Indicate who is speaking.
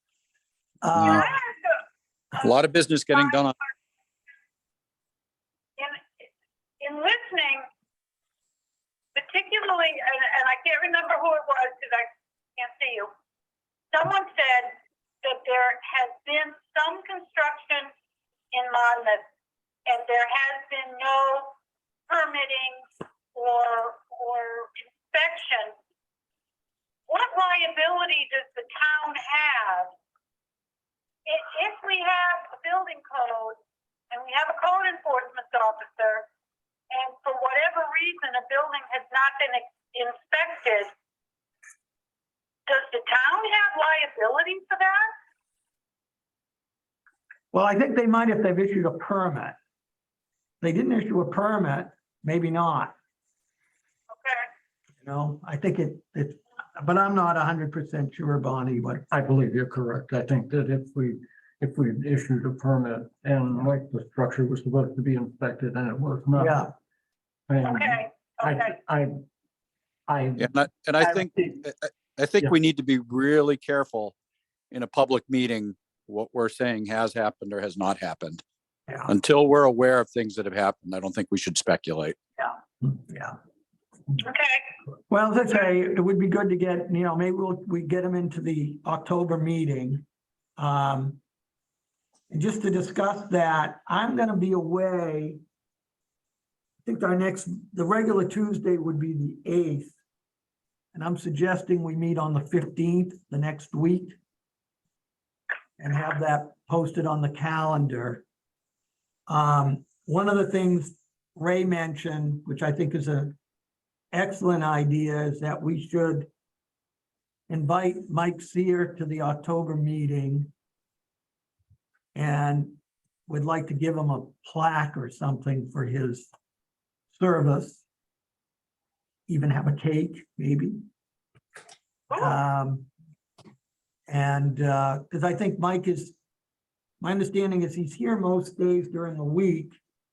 Speaker 1: Uh,
Speaker 2: I have to,
Speaker 3: A lot of business getting done on
Speaker 2: in, in listening, particularly, and, and I can't remember who it was because I can't see you. Someone said that there has been some construction in Monmouth and there has been no permitting or, or inspection. What liability does the town have? If, if we have a building code and we have a code enforcement officer, and for whatever reason, a building has not been inspected, does the town have liability for that?
Speaker 1: well, I think they might if they've issued a permit. They didn't issue a permit, maybe not,
Speaker 2: Okay,
Speaker 1: you know, I think it, it, but I'm not hundred percent sure, Bonnie, but
Speaker 4: I believe you're correct. I think that if we, if we issued a permit and like the structure was supposed to be inspected and it was not.
Speaker 1: yeah,
Speaker 4: and
Speaker 2: okay, okay.
Speaker 4: I, I, I.
Speaker 3: And I, and I think, I- I- I think
Speaker 4: Yeah.
Speaker 3: we need to be really careful in a public meeting, what we're saying has happened or has not happened.
Speaker 1: yeah,
Speaker 3: Until we're aware of things that have happened, I don't think we should speculate.
Speaker 1: yeah.
Speaker 2: Okay,
Speaker 1: Well, as I say, it would be good to get, you know, maybe we'll, we get them into the October meeting. Um, and just to discuss that, I'm gonna be away. I think our next, the regular Tuesday would be the eighth. And I'm suggesting we meet on the fifteenth, the next week. And have that posted on the calendar. Um, one of the things Ray mentioned, which I think is a excellent idea is that we should invite Mike Seer to the October meeting. And would like to give him a plaque or something for his service. Even have a cake, maybe.
Speaker 2: cool.
Speaker 4: Uh,
Speaker 1: Um, and, uh, cause I think Mike is, my understanding is he's here most days during the week.